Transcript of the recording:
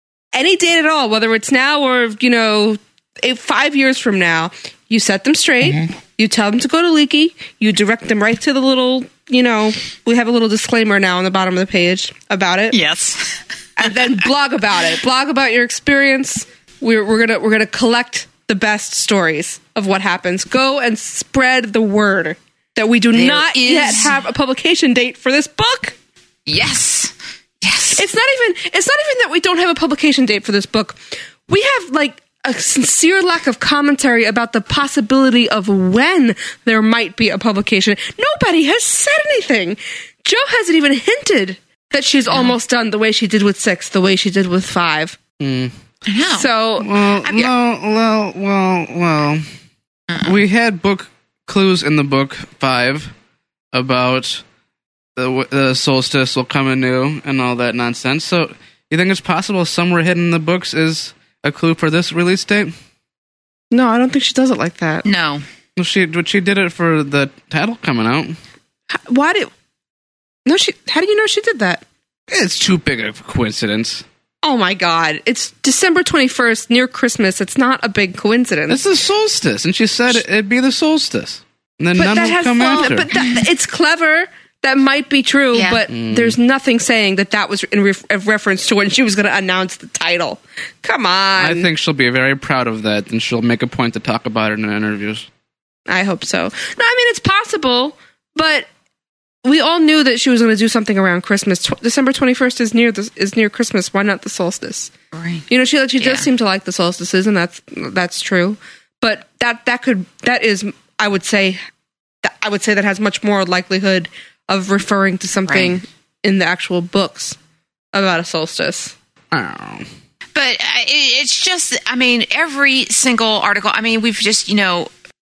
any date at all, whether it's now or, you know, eight, five years from now, you set them straight. You tell them to go to Leaky. You direct them right to the little, you know, we have a little disclaimer now on the bottom of the page about it. Yes. And then blog about it. Blog about your experience. We're, we're gonna we're gonna collect the best stories of what happens. Go and spread the word that we do not is- yet have a publication date for this book. Yes. Yes. It's not even it's not even that we don't have a publication date for this book. We have like a sincere lack of commentary about the possibility of when there might be a publication. Nobody has said anything. Joe hasn't even hinted that she's almost done the way she did with 6, the way she did with 5. I know. So Well, no, well, well, well. We had book clues in the book five about the, w- the solstice will come anew and all that nonsense. So, you think it's possible somewhere hidden in the books is a clue for this release date? no, I don't think she does it like that. no. Well, she well, she did it for the title coming out. Why did No, she How do you know she did that? It's too big of a coincidence. Oh my god. It's December 21st near Christmas. It's not a big coincidence. It's the solstice, and she said it'd be the solstice, and then but none that would has come well, after. but that, it's clever that might be true Yeah. but there's nothing saying that that was in ref- of reference to when she was going to announce the title come on I think she'll be very proud of that, and she'll make a point to talk about it in interviews. i hope so no i mean it's possible but we all knew that she was going to do something around Christmas. Tw- December 21st is near the, is near Christmas. Why not the solstice? Right. You know, she like she Yeah. does seem to like the solstices, and that's that's true. But that that could that is I would say that I would say that has much more likelihood of referring to something Right. in the actual books about a solstice. But uh, it, it's just, I mean, every single article, I mean, we've just, you know,